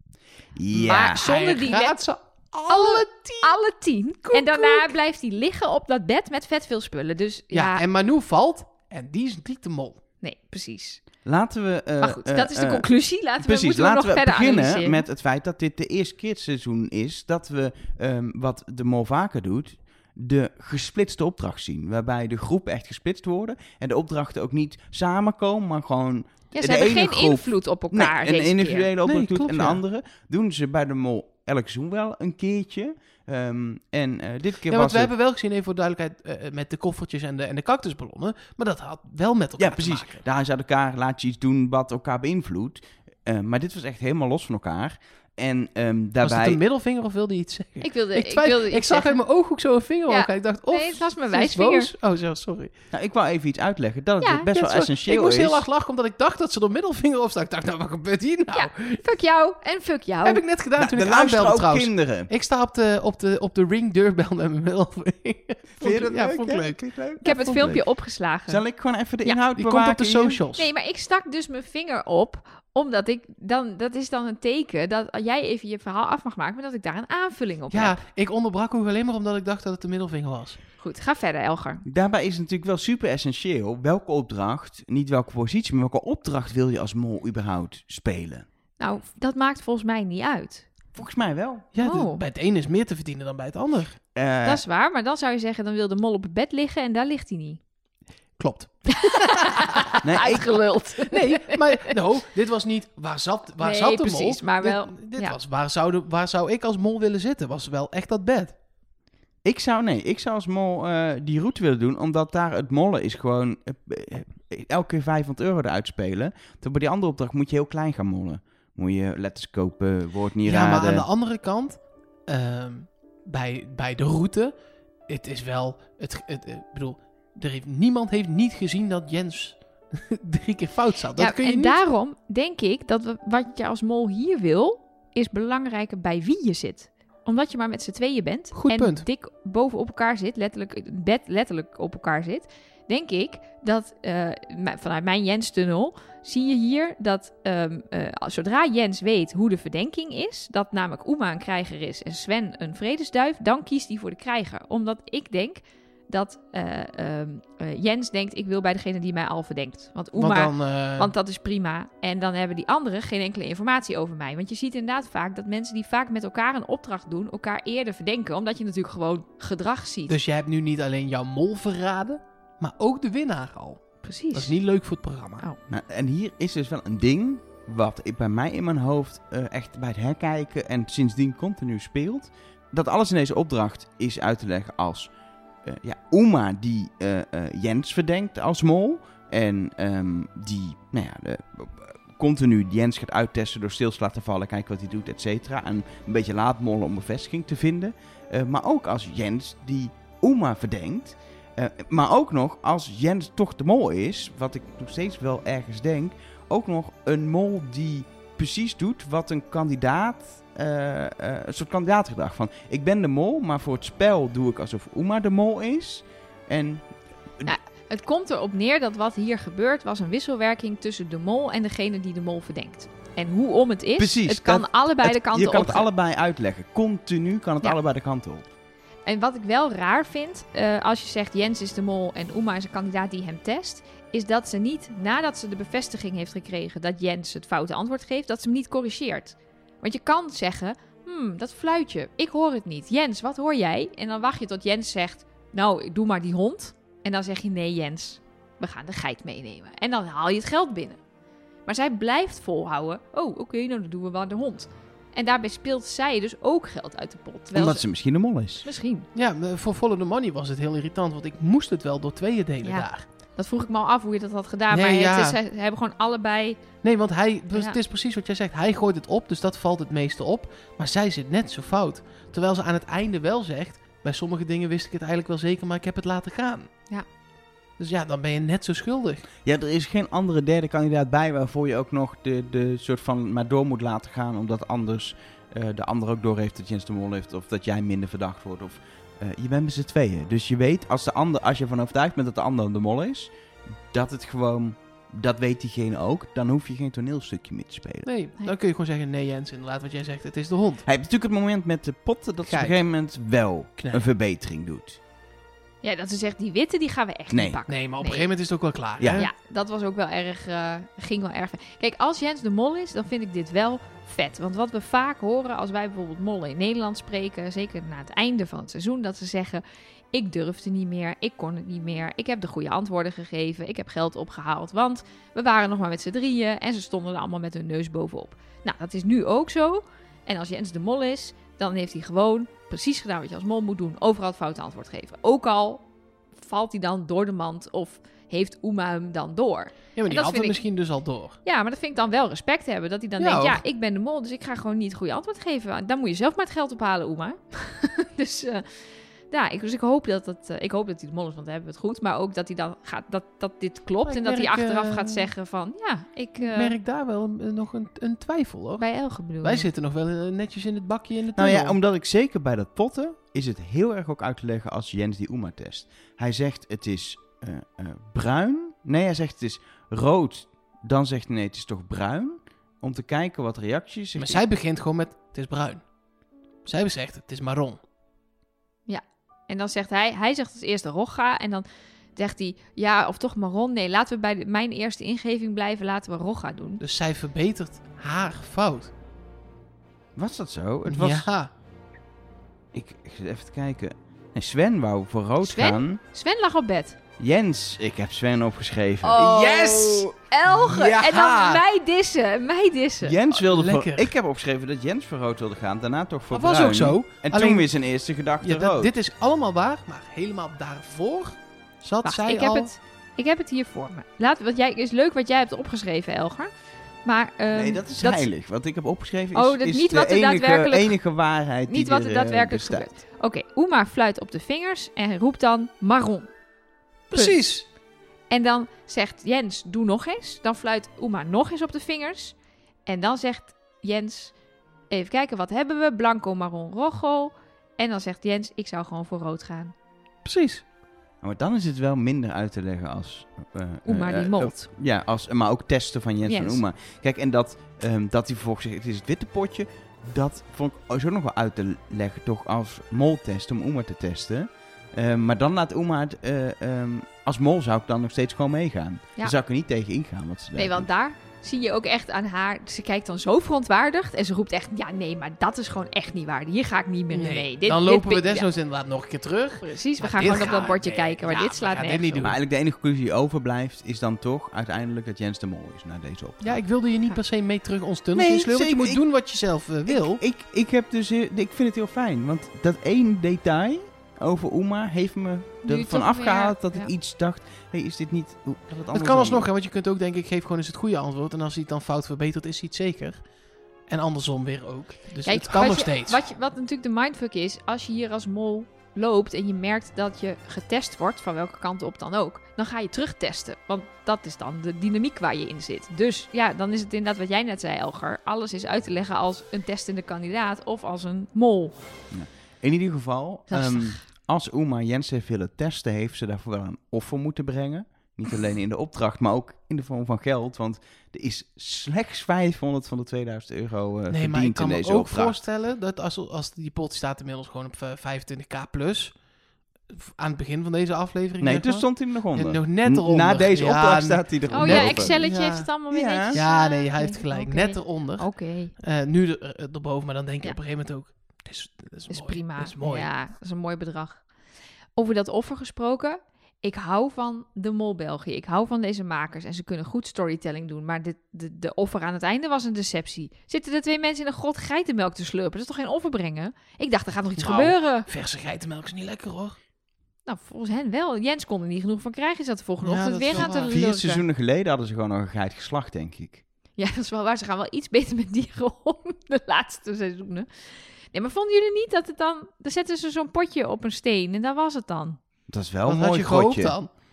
Ja, Maar zonder Hij die raadt letters... ze Alle tien. Alle tien. en daarna blijft hij liggen op dat bed met vet veel spullen. Dus ja, Ja, en Manu valt en die is niet de mol. nee, precies. laten we... eh, Maar goed, eh, dat is de eh, conclusie. Laten we, Precies, moeten laten we nog we verder beginnen analyseren. met het feit dat dit de eerste keer het seizoen is dat we, ehm, wat de mol vaker doet, de gesplitste opdracht zien. Waarbij de groep echt gesplitst worden en de opdrachten ook niet samenkomen, maar gewoon Ja, de ze hebben ene geen groep- invloed op Nee, elkaar een deze keer. individuele opdracht Nee, doet klopt, en de ja. andere doen ze bij de mol elk seizoen wel een keertje. Ehm, en eh, dit keer Ja, was want we het... hebben wel gezien, even voor duidelijkheid, eh, eh, met de koffertjes en de, en de cactusballonnen. Maar dat had wel met elkaar Ja, precies. te maken. Daar is uit elkaar, laat je iets doen wat elkaar beïnvloedt. Eh, maar dit was echt helemaal los van elkaar. En ehm, Was het daarbij... een middelvinger of wilde je iets zeggen? Ik wilde, ik, ik, twijfel- wilde ik iets zag zeggen. uit mijn ooghoek zo een vinger Ja. omhoog. Ik dacht, of Nee, het was mijn ze is wijsvinger. boos. Oh, zo, sorry. Nou, ik wou even iets uitleggen. Dat Ja, het best Ja, wel sorry. essentieel Ik moest is. heel erg lachen, omdat ik dacht dat ze door middelvinger opstak. Ik dacht, nou, wat gebeurt hier nou? Fuck jou en fuck jou. Heb ik net gedaan Nou, toen er ik luisteren aanbelde ook trouwens. kinderen. Ik sta op de, op de, op de ring deurbel met mijn middelvinger. Vind je dat ja, vond ik hè? leuk. Vind je het leuk? Ik heb het filmpje opgeslagen. Zal ik gewoon even de Ja, inhoud Die bewaken komt op de hier? socials. Nee, maar ik stak dus mijn vinger op, omdat ik dan, dat is dan een teken dat jij even je verhaal af mag maken, maar dat ik daar een aanvulling op Ja, heb. ik onderbrak ook alleen maar omdat ik dacht dat het de middelvinger was. Goed, ga verder, Elger. Daarbij is het natuurlijk wel super essentieel welke opdracht, niet welke positie, maar welke opdracht wil je als mol überhaupt spelen? Nou, dat maakt volgens mij niet uit. Volgens mij wel. Ja, de- Oh. bij het ene is meer te verdienen dan bij het ander. Eh, dat is waar, maar dan zou je zeggen, dan wil de mol op het bed liggen en daar ligt hij niet. Klopt. nee, ik- Uitgeluld. Nee, maar no, dit was niet waar zat, waar Nee, zat de mol. precies, maar Dit- wel- Dit, ja. was waar zou, de, waar zou ik als mol willen zitten, was wel echt dat bed. Ik zou, nee, ik zou als mol eh, die route willen doen, omdat daar het mollen is gewoon eh, eh, elke keer 500 euro eruit spelen. Terwijl bij die andere opdracht moet je heel klein gaan mollen. Moet je letters kopen, woord niet ja, raden. maar aan de andere kant, ehm, bij, bij de route, het is wel, het, het- eh, ik bedoel, er heeft, niemand heeft niet gezien dat Jens drie keer fout zat. Dat Ja, kun je en niet. daarom denk ik dat we- wat je als mol hier wil, is belangrijker bij wie je zit. Omdat je maar met z'n tweeën bent Goed en punt. dik boven op elkaar zit, letterlijk het bed letterlijk op elkaar zit, denk ik dat eh, m- vanuit mijn Jens-tunnel zie je hier dat ehm, eh, als- zodra Jens weet hoe de verdenking is, dat namelijk Oema een krijger is en Sven een vredesduif, dan kiest hij voor de krijger. Omdat ik denk dat eh, ehm, eh, Jens denkt, ik wil bij degene die mij al verdenkt. Want Oema Want dan, eh, want dat is prima. En dan hebben die anderen geen enkele informatie over mij. Want je ziet inderdaad vaak dat mensen die vaak met elkaar een opdracht doen, elkaar eerder verdenken. Omdat je natuurlijk gewoon gedrag ziet. dus je hebt nu niet alleen jouw mol verraden, maar ook de winnaar al. Precies. Dat is niet leuk voor het programma. Oh. Nou, en hier is dus wel een ding wat ik bij mij in mijn hoofd eh, echt bij het herkijken en sindsdien continu speelt. Dat alles in deze opdracht is uit te leggen als eh, ja, Uma die eh, eh, Jens verdenkt als mol. En ehm, die nou ja, de- continu Jens gaat uittesten door stil te laten vallen, kijken wat hij doet, et cetera. En een beetje laat mollen om bevestiging te vinden. Eh, maar ook als Jens die Uma verdenkt. Eh, maar ook nog, als Jens toch de mol is, wat ik nog steeds wel ergens denk, ook nog een mol die precies doet wat een kandidaat, eh, eh, een soort kandidaatgedrag van, ik ben de mol, maar voor het spel doe ik alsof Uma de mol is. En Het komt erop neer dat wat hier gebeurt was een wisselwerking tussen de mol en degene die de mol verdenkt. En hoe om het is, Precies, het kan dat- allebei het- de kanten je kan op. het allebei uitleggen. Continu kan het Ja. allebei de kant op. En wat ik wel raar vind, eh, als je zegt Jens is de mol en Oema is een kandidaat die hem test, is dat ze niet, nadat ze de bevestiging heeft gekregen dat Jens het foute antwoord geeft, dat ze hem niet corrigeert. Want je kan zeggen, hmm, hmm, dat fluitje, ik hoor het niet. Jens, wat hoor jij? En dan wacht je tot Jens zegt, nou, ik doe maar die hond. En dan zeg je, nee Jens, we gaan de geit meenemen. En dan haal je het geld binnen. Maar zij blijft volhouden, oh, oké, nou, dan doen we maar de hond. En daarbij speelt zij dus ook geld uit de pot. terwijl Omdat ze misschien een mol is. Misschien. Ja, maar voor Follow the Money was het heel irritant, want ik moest het wel door tweeën delen Ja. daar. Dat vroeg ik me al af hoe je dat had gedaan. Nee, maar ja. het is, ze hebben gewoon allebei... Nee, want hij, Ja. het is precies wat jij zegt. Hij gooit het op, dus dat valt het meeste op. Maar zij zit net zo fout. Terwijl ze aan het einde wel zegt, bij sommige dingen wist ik het eigenlijk wel zeker, maar ik heb het laten gaan. Ja. Dus ja, dan ben je net zo schuldig. Ja, er is geen andere derde kandidaat bij waarvoor je ook nog de, de soort van maar door moet laten gaan. Omdat anders eh, de ander ook door heeft dat Jens de Mol heeft. Of dat jij minder verdacht wordt. Of eh, je bent met z'n tweeën. Dus je weet, als, de ander, als je ervan overtuigd bent dat de ander de Mol is, dat het gewoon, dat weet diegene ook. Dan hoef je geen toneelstukje meer te spelen. Nee, Nee. dan kun je gewoon zeggen, nee Jens, inderdaad wat jij zegt, het is de hond. Hij heeft natuurlijk het moment met de potten dat ze op Kijk. een gegeven moment wel Knijp. een verbetering doet. Ja, dat ze zegt, die witte, die gaan we echt Nee. niet pakken. Nee, maar op Nee. een gegeven moment is het ook wel klaar. Ja. hè? Ja, dat was ook wel erg, eh, ging wel erg ver. Kijk, als Jens de Mol is, dan vind ik dit wel vet. Want wat we vaak horen als wij bijvoorbeeld mollen in Nederland spreken, zeker na het einde van het seizoen, dat ze zeggen, ik durfde niet meer, ik kon het niet meer, ik heb de goede antwoorden gegeven, ik heb geld opgehaald, want we waren nog maar met z'n drieën en ze stonden er allemaal met hun neus bovenop. Nou, dat is nu ook zo. En als Jens de Mol is, dan heeft hij gewoon precies gedaan wat je als mol moet doen, overal het foute antwoord geven. Ook al valt hij dan door de mand of heeft Uma hem dan door. Ja, maar die dat had vind het ik- misschien dus al door. Ja, maar dat vind ik dan wel respect hebben. Dat hij dan Ja, denkt, hoor. ja, ik ben de mol, dus ik ga gewoon niet het goede antwoord geven. Dan moet je zelf maar het geld ophalen, Oema. dus eh, ja, ik, dus ik hoop dat, dat, eh, ik hoop dat hij de mol is, want dan hebben we het goed. Maar ook dat, hij dan gaat, dat, dat dit klopt Maar ik en dat hij merk, achteraf eh, gaat zeggen van, ja, ik... eh, Ik merk daar wel een- nog een, een twijfel hoor. bij Elge bedoel Wij je. zitten nog wel eh, netjes in het bakje in de Nou tunnel. ja, omdat ik zeker bij dat potten is het heel erg ook uit te leggen als Jens die Oema test. Hij zegt het is eh, eh, bruin. Nee, hij zegt het is rood. Dan zegt hij nee, het is toch bruin. Om te kijken wat reacties. Maar zij begint gewoon met, het is bruin. Zij zegt, het is marron. En dan zegt hij, hij zegt als eerste Rogga. En dan zegt hij, ja, of toch Maron. Nee, laten we bij de- mijn eerste ingeving blijven. Laten we Rogga doen. Dus zij verbetert haar fout. Was dat zo? Het was. Ja, Ik, ik zit even te kijken. Nee, Sven wou voor rood Sven? gaan. Sven lag op bed. Jens, ik heb Sven opgeschreven. Oh. Yes! Oh, Elge! Ja! En dan mij dissen, mij dissen. Jens wilde voor. lekker. Ik heb opgeschreven dat Jens voor rood wilde gaan. Daarna toch voor dat was bruin. ook zo. En Alleen- toen weer zijn eerste gedachte Ja, dat- rood. dit is allemaal waar, maar helemaal daarvoor zat Wacht, zij ik, al... heb het, ik heb het hier voor me. Laat, want jij, is leuk wat jij hebt opgeschreven, Elger. Maar ehm, nee, dat is heilig. Wat ik heb opgeschreven is, Oh, dat is niet de wat er enige, daadwerkelijk- enige waarheid die niet wat er eh, daadwerkelijk bestaat. gebeurt. Oké, Uma fluit op de vingers en roept dan Maron. Precies. En dan zegt Jens, doe nog eens. Dan fluit Uma nog eens op de vingers. En dan zegt Jens, even kijken, wat hebben we? Blanco, marron, rojo. En dan zegt Jens, ik zou gewoon voor rood gaan. Precies. Nou, Maar dan is het wel minder uit te leggen als... eh, Uma eh, die eh, molt. eh, ja, als, maar ook testen van Jens Yes. en Oema. Kijk, en dat, ehm, dat hij vervolgens zegt, het is het witte potje. Dat vond ik zo nog wel uit te leggen, toch als moltest, om Oema te testen. Ehm, maar dan laat Oema het... eh, ehm, als mol zou ik dan nog steeds gewoon meegaan. Ja. Dan zou ik er niet tegen ingaan. Wat ze daar Nee, want daar zie je ook echt aan haar. Ze kijkt dan zo verontwaardigd. En ze roept echt: Ja, nee, maar dat is gewoon echt niet waar. Hier ga ik niet meer in mee. Dit, dan dit lopen we ben- desnoods inderdaad nog een keer terug. Ja, precies, we Maar gaan dit gewoon op dat gaan- bordje nee, kijken. Maar ja, dit we slaat gaan dit nergens niet op. doen. Maar eigenlijk de enige conclusie die overblijft is dan toch uiteindelijk dat Jens de mol is na deze opdracht. Ja, ik wilde je niet per se mee terug ons tunnel Nee, insleuren. want zeker. Je moet Ik- doen wat je zelf eh, wil. Ik, ik, ik heb dus, heel- ik vind het heel fijn, want dat één detail over Uma heeft me Nu ervan toch afgehaald weer, dat ik ja. iets dacht, hey, is dit niet... hoe- Dat, het Dat anders kan dan- alsnog, hè, want je kunt ook denken, ik geef gewoon eens het goede antwoord. En als hij het dan fout verbetert, is hij het zeker. En andersom weer ook. Dus Kijk, het kan wat nog je- steeds. Wat, je, wat natuurlijk de mindfuck is, als je hier als mol loopt en je merkt dat je getest wordt, van welke kant op dan ook, dan ga je terugtesten. Want dat is dan de dynamiek waar je in zit. Dus ja, dan is het inderdaad wat jij net zei, Elger. Alles is uit te leggen als een testende kandidaat of als een mol. In ieder geval, Lastig. ehm, als Uma Jens heeft willen testen, heeft ze daarvoor wel een offer moeten brengen. Niet alleen in de opdracht, maar ook in de vorm van geld, want er is slechts 500 van de 2000 euro eh Nee, maar ik verdiend kan in me deze ook opdracht. voorstellen dat als, als die pot staat inmiddels gewoon op eh, 25k plus, aan het begin van deze aflevering. Nee, zeg toen maar. stond hij er nog onder. nog net eronder. Na deze Ja, opdracht staat hij Oh eronder. ja, Net- Excelletje Ja. heeft het allemaal weer Ja. netjes. Ja, eh, nee, hij heeft gelijk. oké. Net eronder. Oké, Eh, nu er, eh, erboven, maar dan denk je Ja. op een gegeven moment ook... Dat is, dit is, dat is mooi. prima. Dit is mooi. Ja, dat is een mooi bedrag. Over dat offer gesproken. Ik hou van de Mol België. Ik hou van deze makers. En ze kunnen goed storytelling doen. Maar de, de, de offer aan het einde was een deceptie. Zitten er twee mensen in een grot geitenmelk te slurpen? Dat is toch geen offer brengen? Ik dacht, er gaat nog iets Nou. gebeuren. Verse geitenmelk is niet lekker hoor. Nou, volgens hen wel. Jens kon er niet genoeg van krijgen. Ze zat de volgende Ja, ochtend dat is weer wel aan te waar. Vier lurken. seizoenen geleden hadden ze gewoon nog een geit geslacht, denk ik. Ja, dat is wel waar. Ze gaan wel iets beter met dieren om de laatste seizoenen. Nee, maar vonden jullie niet dat het dan... Dan zetten ze zo'n potje op een steen en daar was het dan. Dat is wel Wat een had mooi je gehoopt grotje. dan?